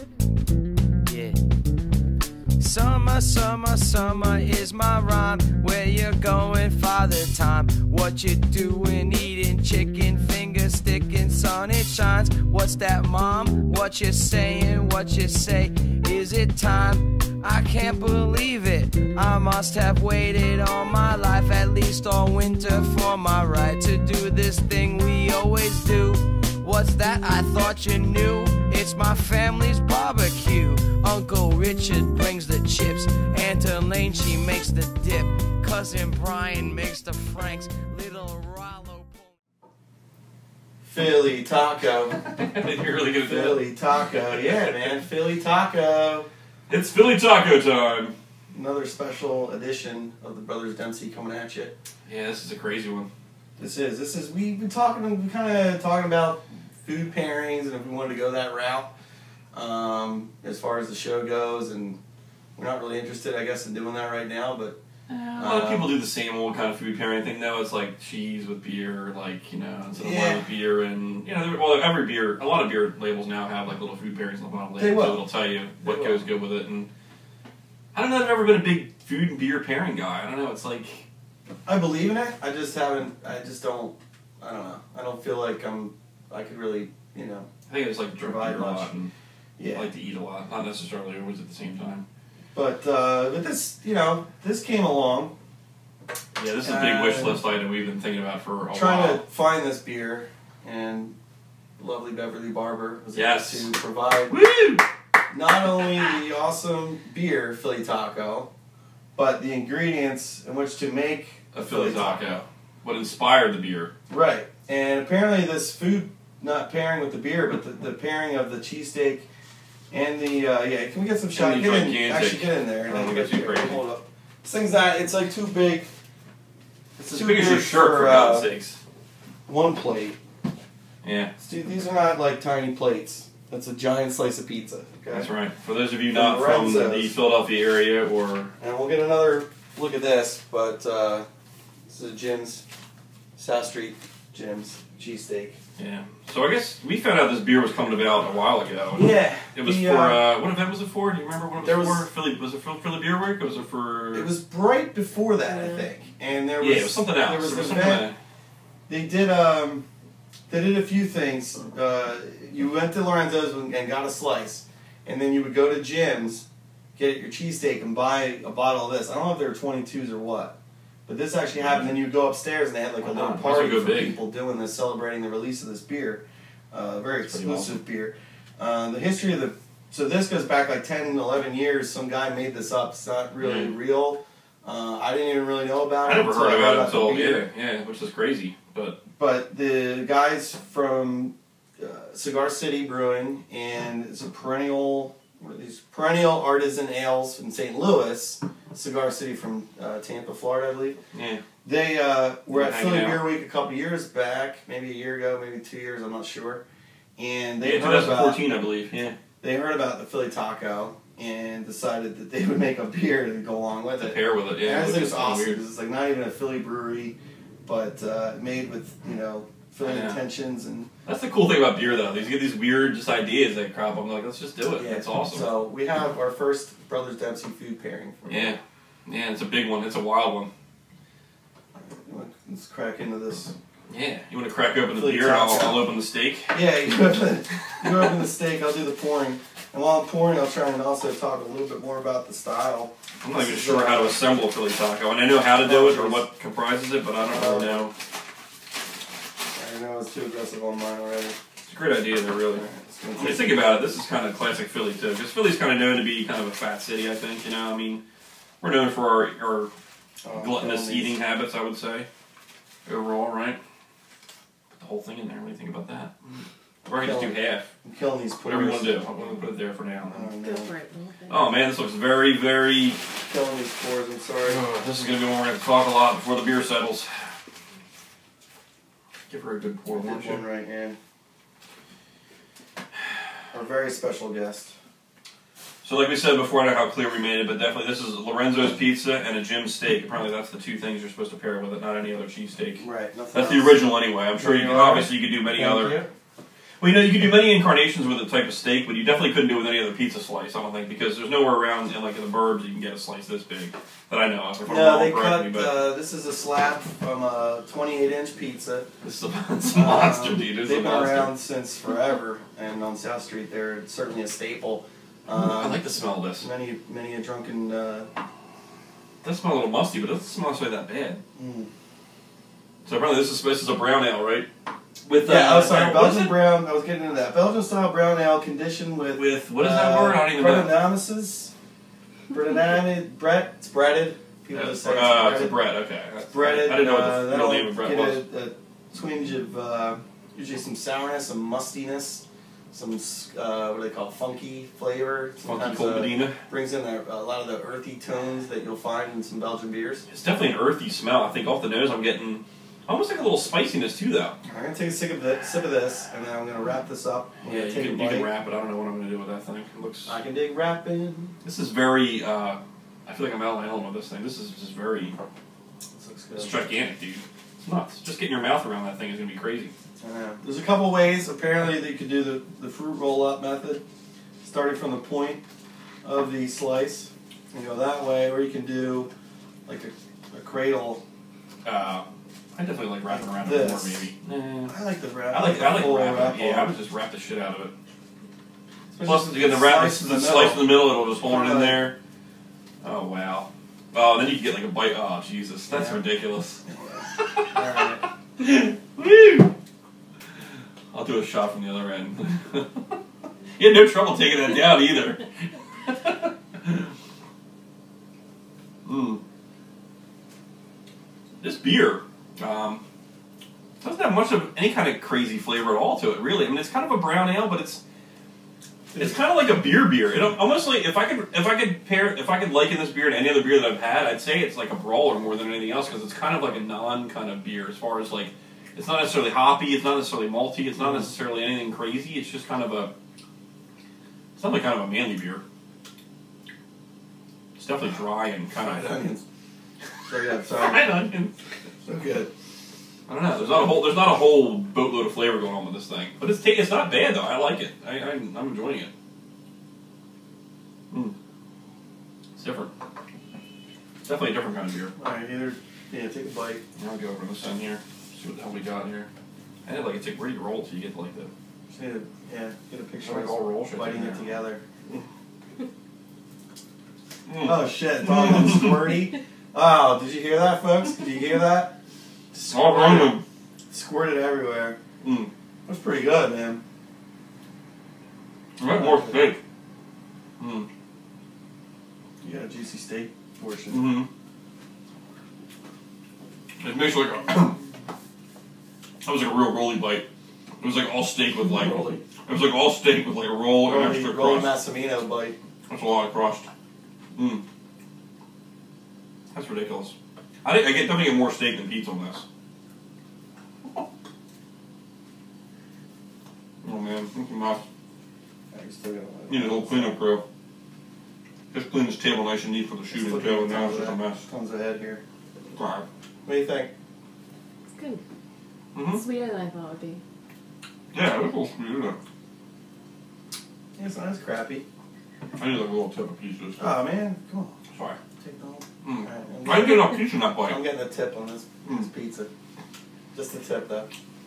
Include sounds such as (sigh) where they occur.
Summer, summer, summer is my rhyme. Where you going, father time? What you doing, eating chicken fingers, sticking sun, it shines. What's that, mom? What you saying, what you say? Is it time? I can't believe it. I must have waited all my life, at least all winter, for my right to do this thing we always do. What's that? I thought you knew. It's my family's barbecue. Uncle Richard brings the chips. Aunt Elaine, she makes the dip. Cousin Brian makes the Franks. Little Rollo. Philly taco. (laughs) You're really good at that. Philly taco. Yeah, man. Philly taco. It's Philly Taco time. Another special edition of the Brothers Dempsey coming at you. Yeah, this is a crazy one. This is this is we've been talking we kind of talking about food pairings and if we wanted to go that route um, as far as the show goes and we're not really interested I guess in doing that right now but A lot of Um, people do the same old kind of food pairing thing now. It's like cheese with beer, like you know, instead of Yeah. wine with beer, and you know, there- well, every beer, a lot of beer labels now have like little food pairings on the bottom They label, so it'll tell you what goes good with it. And I don't know, I've never been a big food and beer pairing guy. I don't know, it's like I believe in it I just haven't I just don't I don't know I don't feel like I'm I could really you know I think I just like drink beer a lot and yeah like to eat a lot, not necessarily always at the same time. but uh, but this you know this came along Yeah, this is a big wish list item we've been thinking about for a trying while. to find this beer and lovely Beverly Barber was Yes. able to provide Woo! not only the awesome beer Philly taco, but the ingredients in which to make A Philly taco. What inspired the beer? Right, and apparently this food not pairing with the beer, but the, the pairing of the cheesesteak and the uh, yeah. Can we get some shot? Get in, actually get in there. Don't wanna get Here, crazy. Hold up. This thing's not. It's like too big. It's As too big as your shirt, for uh, God's sakes. one plate. Yeah, Dude, these are not like tiny plates. That's a giant slice of pizza. Okay. that's right. For those of you From not from the Philadelphia area or And we'll get another look at this, but uh, this is Jim's South Street Jim's cheesesteak. yeah. So I guess we found out this beer was coming about a while ago. Yeah, It was the, for uh, uh, what event was it for? Do you remember what it was there was- for? Philly was it for Philly Beer Week? Or was it for? It was right before that, I think, and there was yeah, it was something else. There was There was an something event. They did um, they did a few things. Uh, you went to Lorenzo's and got a slice, and then you would go to Jim's, get your cheesesteak, and buy a bottle of this. I don't know if they were twenty twos or what, but this actually happened. Then you go upstairs and they had like a little must party for big. people doing this, celebrating the release of this beer. Uh, very That's exclusive beer. Uh, the history of the so this goes back like 10, 11 years. Some guy made this up. It's not really Yeah. real. Uh, I didn't even really know about I it. I never heard about it until yeah, yeah, which is crazy. But But the guys from uh, Cigar City Brewing, and it's a perennial, what are these perennial artisan ales in St. Louis, Cigar City from uh, Tampa, Florida, I believe. yeah, They uh, were at Philly. Beer Week a couple years back, maybe a year ago, maybe two years, I'm not sure. And they yeah, heard about 2014, I believe. Yeah, they heard about the Philly Taco and decided that they would make a beer to go along with to it. pair with it. Yeah, Yeah, I think it's awesome because it's like not even a Philly brewery, but uh, made with you know Philly Yeah. intentions and That's the cool thing about beer, though. These get these weird just ideas that crop up. I'm like, let's just do it. yeah, That's awesome. So we have our first Brothers Dempsey food pairing. For yeah, yeah, it's a big one. It's a wild one. Let's crack into this. Yeah, you want to crack open the Philly beer? I'll. I'll open the steak. Yeah, you open, (laughs) you open the steak. I'll do the pouring, and while I'm pouring, I'll try and also talk a little bit more about the style. I'm not even sure how to assemble a Philly taco, and I know how to do it or what comprises it, but I don't really know. I know it's too aggressive on mine already. It's a great idea, though, really. Alright, it's gonna When you take- think about it, this is kind of classic Philly too, because Philly's kind of known to be kind of a fat city. I think you know. I mean, we're known for our, our oh, gluttonous eating habits. I would say overall, right? Put the whole thing in there. What do you think about that? Mm. Or I can just do half. I'm killing these Whatever you want pours. to do. I'm going to put it there for now. Oh, Go no. for it. Oh man, this looks very, very. Killing these pours. I'm sorry. Oh, this is going to be one we're going to talk a lot before the beer settles. Give her a good pour, Did won't one you? right, yeah. Our very special guest. So, like we said before, I don't know how clear we made it, but definitely this is Lorenzo's pizza and a Jim steak. Apparently, that's the two things you're supposed to pair with it, not any other cheesesteak. Right. Nothing That's the else. original, anyway. I'm sure you can. Obviously, you could do many Thank other. you. Well, you know, you can do many incarnations with a type of steak, but you definitely couldn't do it with any other pizza slice. I don't think because there's nowhere around in like in the burbs you can get a slice this big that I know of. If No, they cut. but Uh, this is a slab from a 28 inch pizza. this is a, (laughs) it's a monster, Um, dude. It's They've been monster. around since forever, and on South Street, they're certainly a staple. Um, I like the smell of this. many many a drunken. Uh, It does smell a little musty, but it doesn't smell necessarily that bad. mm. So apparently this is this is a brown ale, right? With Yeah, uh, oh sorry, Belgian brown. I was getting into that Belgian style brown ale conditioned with With what is that uh, word? I don't even know. Brettanomyces. Brett. It's breaded. People Yeah, just say it's uh, breaded. it's bread. Okay, That's- breaded. I didn't know uh, what the that'll real name of bread get was. A, a twinge of uh, usually some sourness, some mustiness, some uh, what do they call funky flavor. Funky Sometimes, cold uh, Medina. brings in a, a lot of the earthy tones that you'll find in some Belgian beers. It's definitely an earthy smell. I think off the nose, I'm getting almost like a little spiciness too, though. I'm gonna take a sip of this, sip of this, and then I'm gonna wrap this up. I'm Yeah, gonna you can, you can wrap it. I don't know what I'm going to do with that thing. It looks. I can dig wrapping. This is very. Uh, I feel like I'm Alan element with this thing. This is just very. This looks good. It's gigantic, dude. It's nuts. Just getting your mouth around that thing is going to be crazy. I know. There's a couple ways apparently that you could do the, the fruit roll up method, starting from the point of the slice and go that way, or you can do like a, a cradle. Uh, I definitely like wrapping around This. it more, maybe. Nah. I like the wrap. I like the I like full wrapping. wrap Yeah, I on. would just wrap the shit out of it. Especially Plus, since again, the wrap sliced is in the the slice in the middle. It'll just hold it in Alright. there. Oh wow. Oh, then you can get like a bite. Oh Jesus, that's Yeah. ridiculous. (laughs) Alright. Woo! I'll do a shot from the other end. (laughs) you had no trouble taking that down either. (laughs) mm. This beer um, doesn't have much of any kind of crazy flavor at all to it, really. I mean, it's kind of a brown ale, but it's it's kind of like a beer beer. It almost like if I could if I could pair if I could liken this beer to any other beer that I've had, I'd say it's like a brawler more than anything else because it's kind of like a non kind of beer as far as like it's not necessarily hoppy, it's not necessarily malty, it's not necessarily anything crazy. It's just kind of a it's definitely kind of a manly beer. It's definitely dry and kind Fried of onions. (laughs) Straight up, fried onion. So good. I don't know. There's not a whole there's not a whole boatload of flavor going on with this thing, but it's ta- it's not bad though. I like it. I, I I'm enjoying it. Mm. It's different. It's definitely a different kind of beer. Alright, either yeah, take a bite. I'll go over this end here. See what the hell we got here. I had like it's like where do you roll till you get like the Just need yeah, get a picture like of all roll us shit biting it together. Mm. Oh shit, it's all (laughs) that squirty. Oh, did you hear that, folks? Did you hear that? all wrong. Squirted everywhere. Mm. That's pretty good, man. I like more steak. Mm. You got a juicy steak portion. Mm-hmm. It makes like a (coughs) that was like a real rolly bite. It was like all steak with like Rolly. it was like all steak with like a roll and Rolly, extra Rolly crust. Massimino bite. That's a lot of crust. Mm. That's ridiculous. I, think I get definitely get more steak than pizza on this. Oh man, look at my I still got need a little cleanup crew. Just clean this table nice and neat for the shooting table. Now tons it's just a that- mess. Tons ahead here. Right. What do you think? It's good. Mm-hmm. Sweeter than I thought it would be. Yeah, it was a little sweet, isn't it? Yeah, it's not as crappy. I need like a little tip of pieces. Oh man, come on. Sorry. Take the whole. Mm. I didn't get enough pizza in that I'm getting a tip on this, Mm. this pizza. Just a tip though.